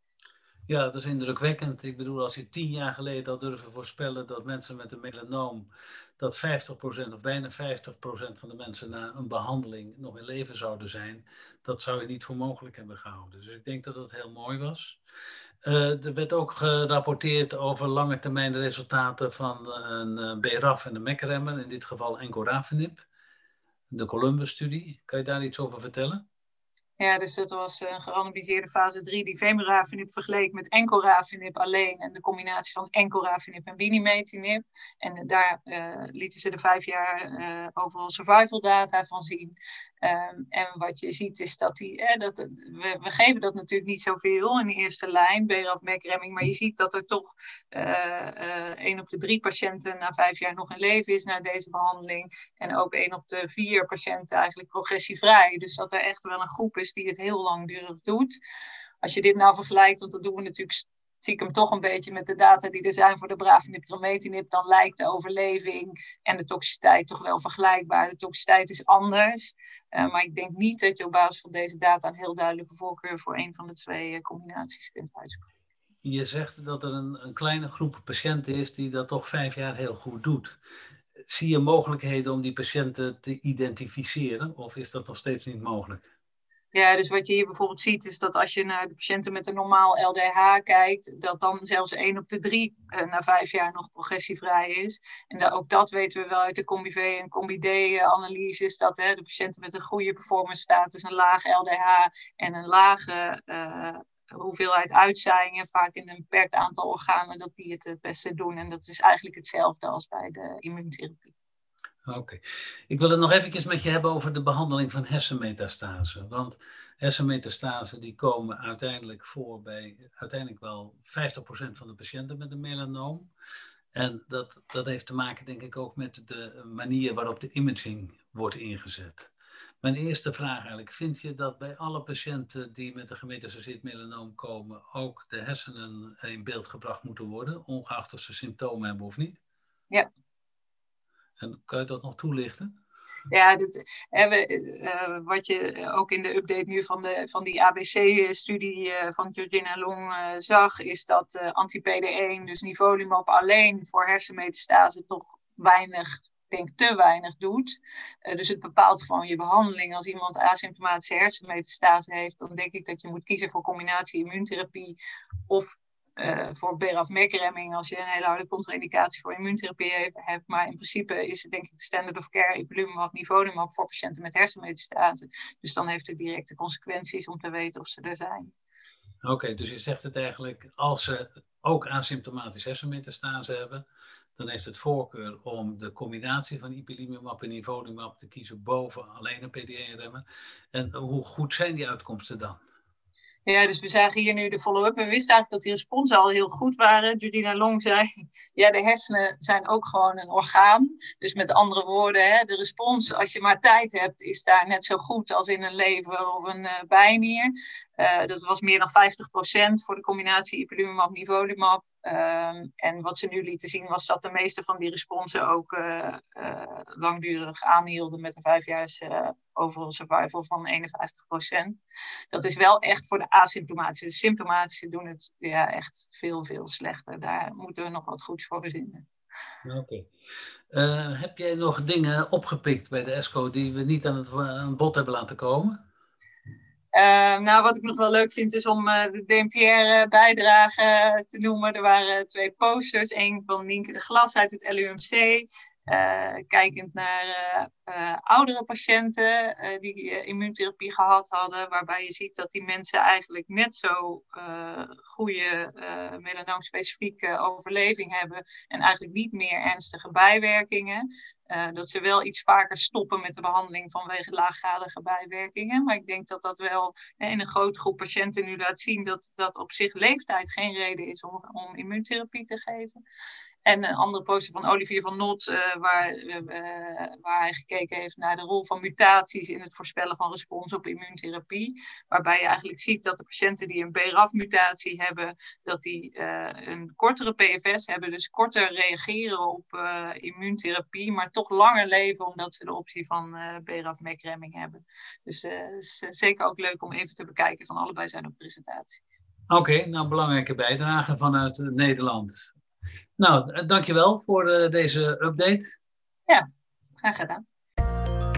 ja, dat is indrukwekkend. Ik bedoel, als je tien jaar geleden had durven voorspellen dat mensen met een melanoom, dat 50% of bijna 50% van de mensen na een behandeling nog in leven zouden zijn, dat zou je niet voor mogelijk hebben gehouden. Dus ik denk dat dat heel mooi was. Uh, er werd ook gerapporteerd over lange termijn resultaten van een uh, BRAF en een MEC-remmer, in dit geval encorafenib, de Columbus-studie. Kan je daar iets over vertellen? Ja, dus dat was een gerandomiseerde fase 3 die vemurafenib vergeleek met encorafenib alleen en de combinatie van encorafenib en binimetinib. En daar uh, lieten ze de vijf jaar uh, overal survival data van zien. Um, en wat je ziet is dat die, eh, dat, we, we, geven dat natuurlijk niet zoveel in de eerste lijn, BRAF MEC-remming, maar je ziet dat er toch één op de drie patiënten na vijf jaar nog in leven is na deze behandeling. En ook één op de vier patiënten eigenlijk progressievrij. Dus dat er echt wel een groep is die het heel langdurig doet. Als je dit nou vergelijkt, want dat doen we natuurlijk stiekem toch een beetje met de data die er zijn voor de bravinib trametinib, dan lijkt de overleving en de toxiciteit toch wel vergelijkbaar. De toxiciteit is anders, uh, maar ik denk niet dat je op basis van deze data een heel duidelijke voorkeur voor een van de twee uh, combinaties kunt uitspreken. Je zegt dat er een, een kleine groep patiënten is die dat toch vijf jaar heel goed doet. Zie je mogelijkheden om die patiënten te identificeren of is dat nog steeds niet mogelijk? Ja, dus wat je hier bijvoorbeeld ziet is dat als je naar de patiënten met een normaal LDH kijkt, dat dan zelfs 1 op de 3 uh, na vijf jaar nog progressievrij is. En dat, ook dat weten we wel uit de Combi-V en Combi-D-analyses, dat hè, de patiënten met een goede performance status, een laag LDH en een lage uh, hoeveelheid uitzaaiingen, vaak in een beperkt aantal organen, dat die het het beste doen. En dat is eigenlijk hetzelfde als bij de immuuntherapie. Oké. Ik wil het nog eventjes met je hebben over de behandeling van hersenmetastase. Want hersenmetastase die komen uiteindelijk voor bij uiteindelijk wel 50% van de patiënten met een melanoom. En dat, dat heeft te maken denk ik ook met de manier waarop de imaging wordt ingezet. Mijn eerste vraag eigenlijk, vind je dat bij alle patiënten die met een gemetastaseerd melanoom komen ook de hersenen in beeld gebracht moeten worden, ongeacht of ze symptomen hebben of niet? Ja, en kan je dat nog toelichten? Ja, uh, wat je ook in de update nu van, de, van die ABC-studie uh, van Georgina Long uh, zag, is dat anti-PD1, dus nivolumab alleen voor hersenmetastase, toch weinig, denk te weinig doet. dus het bepaalt gewoon je behandeling. Als iemand asymptomatische hersenmetastase heeft, dan denk ik dat je moet kiezen voor combinatie immuuntherapie of uh, voor BRAF-MEK-remming als je een hele harde contra-indicatie voor immuuntherapie hebt. Maar in principe is het denk ik de standard of care ipilimumab, nivolumab voor patiënten met hersenmetastase. Dus dan heeft het directe consequenties om te weten of ze er zijn. Oké, dus je zegt het eigenlijk, als ze ook asymptomatische hersenmetastase hebben, dan heeft het voorkeur om de combinatie van ipilimumab en nivolumab te kiezen boven alleen een PDE-remmer. En hoe goed zijn die uitkomsten dan? Ja, dus we zagen hier nu de follow-up. We wisten eigenlijk dat die responsen al heel goed waren. Judina Long zei, ja, de hersenen zijn ook gewoon een orgaan. Dus met andere woorden, hè, de respons, als je maar tijd hebt, is daar net zo goed als in een lever of een uh, bijnier. Uh, dat was meer dan 50% voor de combinatie ipilimumab-nivolumab. Ehm, en wat ze nu lieten zien was dat de meeste van die responsen ook uh, uh, langdurig aanhielden met een vijfjaars uh, survival van 51%. Dat is wel echt voor de asymptomatische. De symptomatische doen het ja, echt veel, veel slechter. Daar moeten we nog wat goeds voor verzinnen. Oké. heb jij nog dingen opgepikt bij de ESCO die we niet aan het aan bod hebben laten komen? Uh, nou, wat ik nog wel leuk vind is om uh, de DMTR-bijdrage te noemen. Er waren twee posters. Eén van Nienke de Glas uit het LUMC. kijkend naar oudere patiënten die immuuntherapie gehad hadden, waarbij je ziet dat die mensen eigenlijk net zo goede melanoom-specifieke overleving hebben en eigenlijk niet meer ernstige bijwerkingen. Uh, dat ze wel iets vaker stoppen met de behandeling vanwege laaggradige bijwerkingen. Maar ik denk dat dat wel in een grote groep patiënten nu laat zien dat, dat op zich leeftijd geen reden is om, om immuuntherapie te geven. En een andere poster van Olivier van Not, uh, waar, uh, waar hij gekeken heeft naar de rol van mutaties in het voorspellen van respons op immuuntherapie. Waarbij je eigenlijk ziet dat de patiënten die een BRAF-mutatie hebben, dat die een kortere PFS hebben, dus korter reageren op immuuntherapie, maar toch langer leven omdat ze de optie van BRAF-mekremming hebben. Dus het is zeker ook leuk om even te bekijken. Van allebei zijn ook presentaties. Oké, nou belangrijke bijdrage vanuit Nederland. Nou, eh, dankjewel voor uh, deze update. Ja, graag gedaan.